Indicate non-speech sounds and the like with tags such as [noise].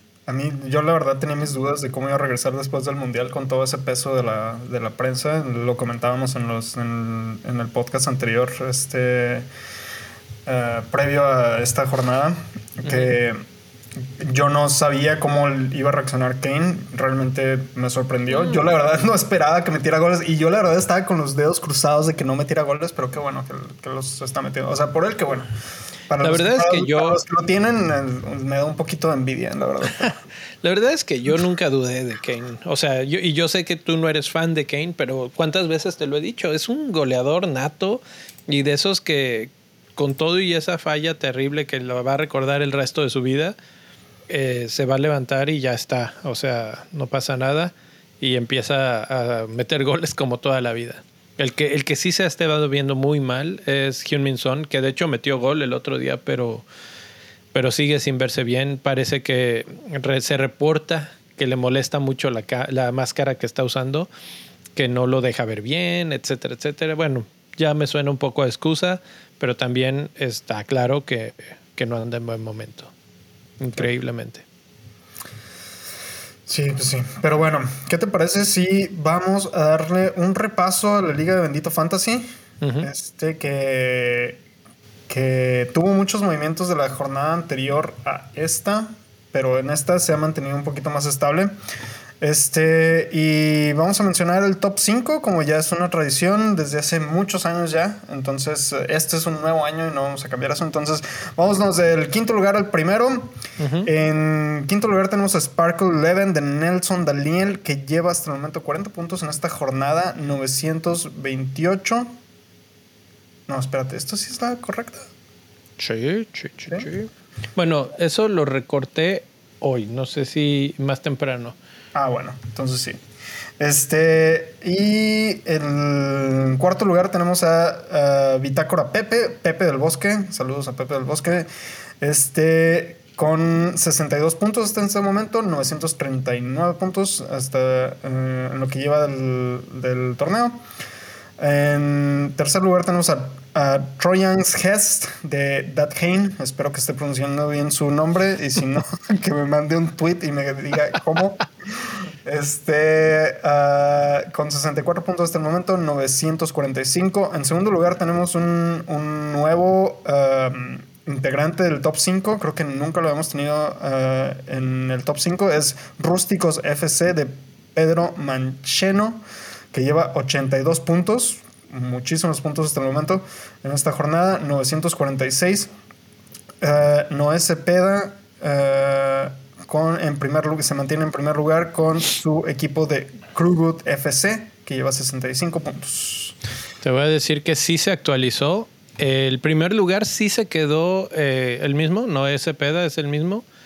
a mí, yo la verdad tenía mis dudas de cómo iba a regresar después del Mundial con todo ese peso de la, de la prensa. Lo comentábamos en, los, en, el podcast anterior, este, eh, previo a esta jornada, que yo no sabía cómo iba a reaccionar Kane. Realmente me sorprendió. Yo la verdad [laughs] no esperaba que metiera goles y yo la verdad estaba con los dedos cruzados de que no metiera goles, pero qué bueno que, los está metiendo. O sea, por él, qué bueno. la verdad es que yo... los que lo tienen, eh, me da un poquito de envidia, la verdad. [laughs] la verdad es que yo nunca dudé de Kane. O sea, yo, y yo sé que tú no eres fan de Kane, pero ¿cuántas veces te lo he dicho? Es un goleador nato y de esos que con todo y esa falla terrible que lo va a recordar el resto de su vida, eh, se va a levantar y ya está. O sea, no pasa nada y empieza a meter goles como toda la vida. El que, el que sí se ha estado viendo muy mal es Hyun-Min Son, que de hecho metió gol el otro día, pero, pero sigue sin verse bien. Parece que se reporta que le molesta mucho la, la máscara que está usando, que no lo deja ver bien, etcétera, etcétera. Bueno, ya me suena un poco a excusa, pero también está claro que, que no anda en buen momento increíblemente. Sí, pues sí. Pero bueno, ¿qué te parece si vamos a darle un repaso a la Liga de Bendito Fantasy? Este que, que tuvo muchos movimientos de la jornada anterior a esta, pero en esta se ha mantenido un poquito más estable. Este, y vamos a mencionar el top 5, como ya es una tradición desde hace muchos años ya. Entonces, este es un nuevo año y no vamos a cambiar eso. Entonces, vámonos del quinto lugar al primero. En quinto lugar tenemos a Sparkle Eleven de Nelson Daniel, que lleva hasta el momento 40 puntos en esta jornada, 928. No, espérate, ¿esto sí está correcto? sí, sí, sí. Bueno, eso lo recorté hoy. No sé si más temprano. Ah, bueno, entonces sí. Este, y en cuarto lugar tenemos a, Bitácora Pepe, Pepe del Bosque. Saludos a Pepe del Bosque. Este, con 62 puntos hasta este momento, 939 puntos hasta eh, en lo que lleva del, torneo. En tercer lugar tenemos a, a Trojan's Hest de Dat Hain. Espero que esté pronunciando bien su nombre y si no, [laughs] que me mande un tweet y me diga cómo. Este, ah, con 64 puntos hasta el momento, 945. En segundo lugar tenemos un, un nuevo integrante del top 5. Creo que nunca lo hemos tenido ah, en el top 5. Es Rústicos FC de Pedro Mancheno, que lleva 82 puntos. Muchísimos puntos hasta el momento en esta jornada. 946. Uh, Noé Cepeda en primer lugar, se mantiene en primer lugar con su equipo de Krugud FC, que lleva 65 puntos. Te voy a decir que sí se actualizó. El primer lugar sí se quedó eh, el mismo, no es Cepeda, es el mismo,